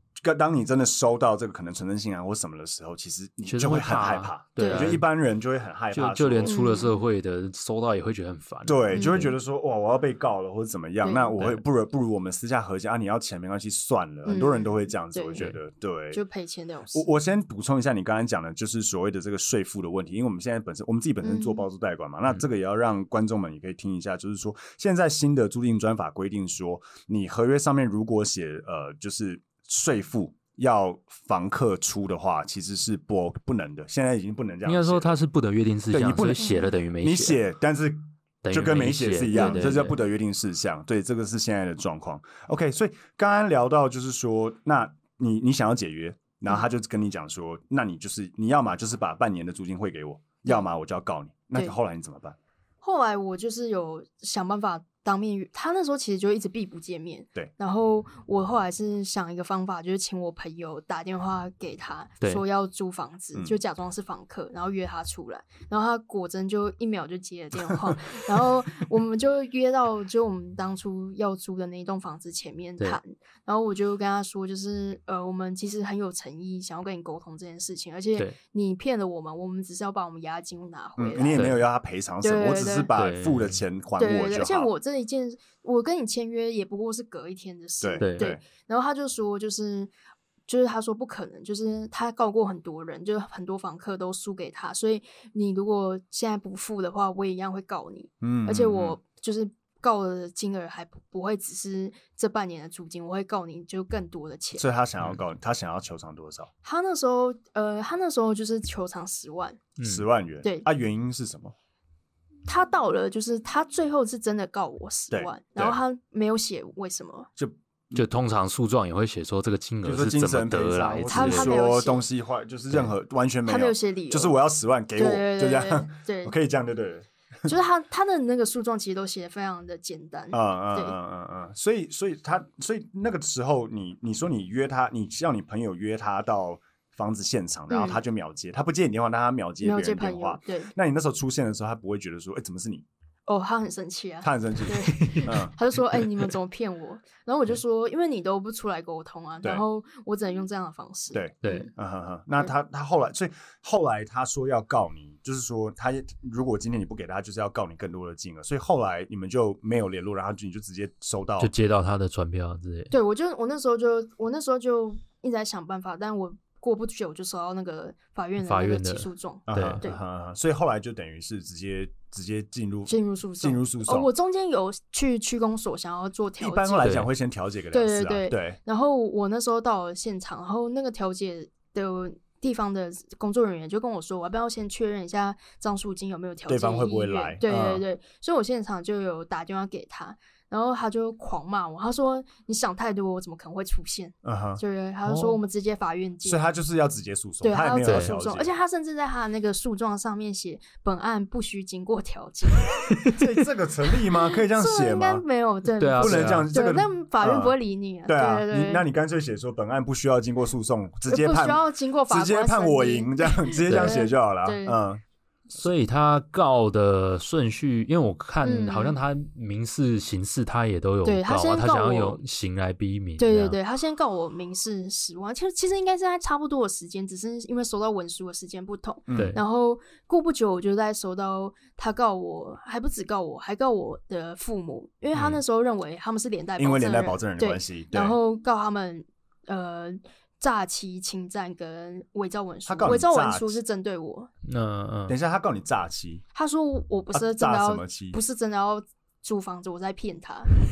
刚当你真的收到这个可能纯真信函或什么的时候，其实你其实就会会很怕害啊怕。对啊我觉得一般人就会很害怕就说，就连出了嗯社会的收到也会觉得很烦。对，就会嗯觉得说哇，我要被告了或者怎么样，对那我会对不如不如我们私下和解啊，你要钱没关系，算了，很多人都会这样子，嗯我觉得对，就赔钱了事。我我先补充一下，你刚才讲的就是所谓的这个税负的问题，因为我们现在本身我们自己本身做嗯包租代管嘛，那这个也要让观众们也可以听一下，就是说现在新的租赁专法规定说，你合约上面如果写呃就是税负要房客出的话，其实是不不能的，现在已经不能这样应写了。该说他是不得约定事对你项，不所以能写了等于没你写，但是等于就跟没没写写是一样，对这对叫对不得约定事项。对，这个是现在的状况。OK，所以刚刚聊到就是说，那你你想要解约，然嗯后他就跟你讲说，那你就是你要么就是把半年的租金汇给我，要么我就要告你。那对后来你怎么办？后来我就是有想办法当面约他，那时候其实就一直避不见面。对。然后我后来是想一个方法，就是请我朋友打电话给他，对说要租房子嗯，就假装是房客，然后约他出来。然后他果真就一秒就接了电话，然后我们就约到就我们当初要租的那一栋房子前面对谈。然后我就跟他说，就是呃，我们其实很有诚意，想要跟你沟通这件事情，而且对你骗了我们，我们只是要把我们押金拿回嗯，来。你也没啊对有要他赔偿什么，对我只是对把对付的钱还对我对对，就而且好。我这一件，我跟你签约也不过是隔一天的事。对对对然后他就说，就是就是他说不可能，就是他告过很多人，就是很多房客都输给他，所以你如果现在不付的话，我也一样会告你，嗯而且嗯我就是。告的金额还不不会只是这半年的租金，我会告你就更多的钱嗯。所以他想要告你，他想要求偿多少？他那时候，呃，他那时候就是求偿十万，嗯十万元。对啊，原因是什么？他到了就是他最后是真的告我十对万，对然后他没有写为什么，就就通常诉状也会写说这个金比如额说嗯是精怎么神赔得偿，来或之他类者他是没的。有说写东西坏，就是任何完全没他没有写理由，就是我要十万给我，对对就这样，对，哦我可以这样，对不对？以，就是他他的那个诉状其实都写的非常的简单，嗯嗯对嗯嗯嗯，所以所以他所以那个时候你你说你约他，你叫你朋友约他到房子现场，然后嗯他就秒接，他不接你电话，但他秒接没别有人接电朋友话，。对，那你那时候出现的时候，他不会觉得说，哎，怎么是你？哦，他很生气啊，他很生气。对 嗯，他 就说，哎，你们怎么骗我？然后我就说，因为你都不出来沟通啊，对然后我只能用这样的方式，对对，嗯哼哼，那他他后来，所以后来他说要告你，就是说他如果今天你不给他，就是要告你更多的金额。所以后来你们就没有联络，然后就你就直接收到就接到他的传票之类的。对我就我那时候就我那时候就一直在想办法，但我过不久就收到那个法院的法那个院的起诉状，啊对哈对啊哈啊哈所以后来就等于是直接直接进入进入诉讼，进入诉哦，讼。我中间有去区公所想要做调一解，般来讲对会先调解个两次啊，对对对然后我那时候到了现场，然后那个调解的地方的工作人员就跟我说，我要不要先确认一下张树金有没有调解对方会不会意愿来对对嗯对，所以我现场就有打电话给他。然后他就狂骂我，他说你想太多，我怎么可能会出现？嗯哼，就是他就说哦我们直接法院见。所以他就是要直接诉讼，对，也他没要有走要诉了讼，解而且 他甚至在他的那个诉状上面写本案不需经过调解，这这个成立吗？可以这样这写应该吗？没有对对啊不能这样，这对个，那法院嗯不会理你啊。对啊，对你那你干脆写说本案不需要经过诉讼，直接不判需要经过法直官接判审我理赢，这样 直接这样写就好了啊。对嗯，所以他告的顺序，因为我看嗯好像他民事、刑事他也都有对告他啊，先他告想要我用刑来逼民。对这对样，对，他先告我民事十万，其实其实应该是在差不多的时间，只是因为收到文书的时间不同。嗯对然后过不久，我就在收到他告我，还不止告我，还告我的父母，因为他那时候认为他们是连带嗯因为证连带人保证人的对关系，对然后告他们呃诈欺、侵占跟伪造文书他告。你伪造文诈书欺是针对我，那嗯等一下他告你诈欺，他说我不他是真啊诈的什要么，欺？不是真的要租房子，我在骗他。